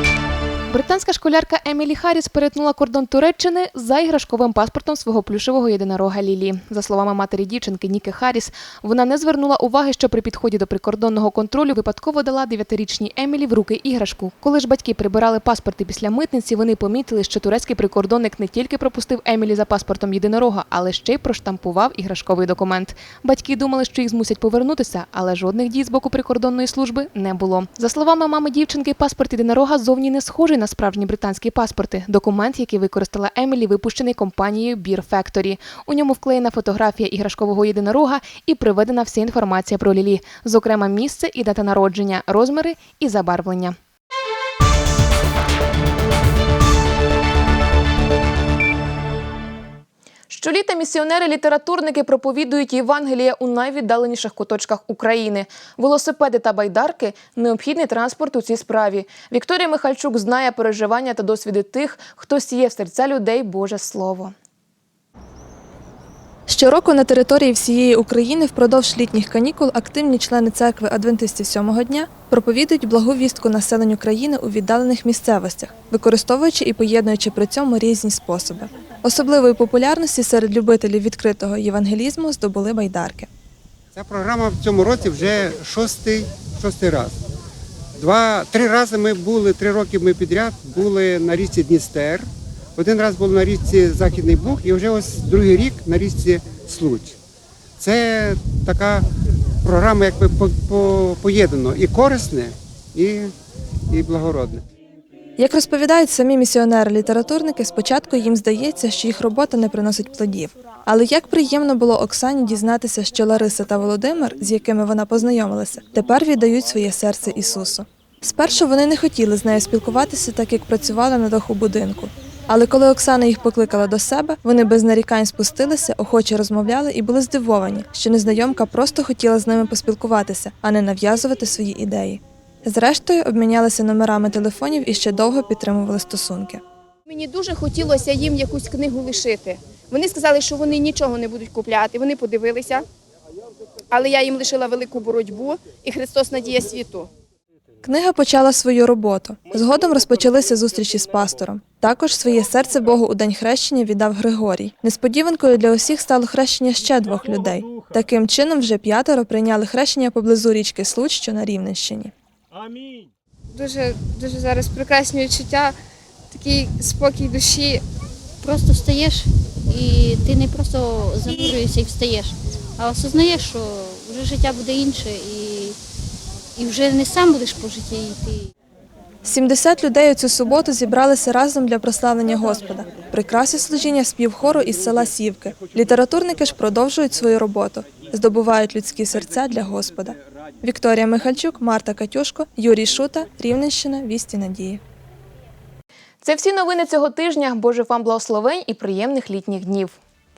Британська школярка Емілі Харріс перетнула кордон Туреччини за іграшковим паспортом свого плюшевого єдинорога Лілі. За словами матері дівчинки Ніки Харріс, вона не звернула уваги, що при підході до прикордонного контролю випадково дала дев'ятирічній Емілі в руки іграшку. Коли ж батьки прибирали паспорти після митниці, вони помітили, що турецький прикордонник не тільки пропустив Емілі за паспортом єдинорога, але ще й проштампував іграшковий документ. Батьки думали, що їх змусять повернутися, але жодних дій з боку прикордонної служби не було. За словами мами дівчинки, паспорт єдинорога зовні не схожий на справжні британські паспорти. Документ, який використала Емілі, випущений компанією Beer Factory. У ньому вклеєна фотографія іграшкового єдинорога і приведена вся інформація про Лілі, зокрема місце і дата народження, розміри і забарвлення. Щоліта місіонери-літературники проповідують Євангелія у найвіддаленіших куточках України. Велосипеди та байдарки необхідний транспорт у цій справі. Вікторія Михальчук знає переживання та досвіди тих, хто сіє в серця людей Боже Слово. Щороку на території всієї України впродовж літніх канікул активні члени церкви адвентистів сьомого дня проповідують благу вістку населенню країни у віддалених місцевостях, використовуючи і поєднуючи при цьому різні способи. Особливої популярності серед любителів відкритого євангелізму здобули байдарки. Ця програма в цьому році вже шостий, шостий раз. Два, три рази ми були, три роки ми підряд були на річці Дністер. Один раз був на річці Західний Буг і вже ось другий рік на річці Случ. Це така програма, якби по- по- поєднано і корисне, і, і благородне. Як розповідають самі місіонери-літературники, спочатку їм здається, що їх робота не приносить плодів. Але як приємно було Оксані дізнатися, що Лариса та Володимир, з якими вона познайомилася, тепер віддають своє серце Ісусу. Спершу вони не хотіли з нею спілкуватися, так як працювали на даху будинку. Але коли Оксана їх покликала до себе, вони без нарікань спустилися, охоче розмовляли і були здивовані, що незнайомка просто хотіла з ними поспілкуватися, а не нав'язувати свої ідеї. Зрештою, обмінялися номерами телефонів і ще довго підтримували стосунки. Мені дуже хотілося їм якусь книгу лишити. Вони сказали, що вони нічого не будуть купляти. Вони подивилися, але я їм лишила велику боротьбу і Христос надія світу. Книга почала свою роботу. Згодом розпочалися зустрічі з пастором. Також своє серце Богу у день хрещення віддав Григорій. Несподіванкою для усіх стало хрещення ще двох людей. Таким чином, вже п'ятеро прийняли хрещення поблизу річки Случ, що на Рівненщині. Дуже дуже зараз прекрасні відчуття, такий спокій душі. Просто встаєш і ти не просто занурюєшся і встаєш, а осознаєш, що вже життя буде інше і, і вже не сам будеш по житті йти. 70 людей у цю суботу зібралися разом для прославлення Господа. Прикрасив служіння співхору із села Сівки. Літературники ж продовжують свою роботу, здобувають людські серця для Господа. Вікторія Михальчук, Марта Катюшко, Юрій Шута, Рівненщина, Вісті Надії. Це всі новини цього тижня. Боже вам благословень і приємних літніх днів.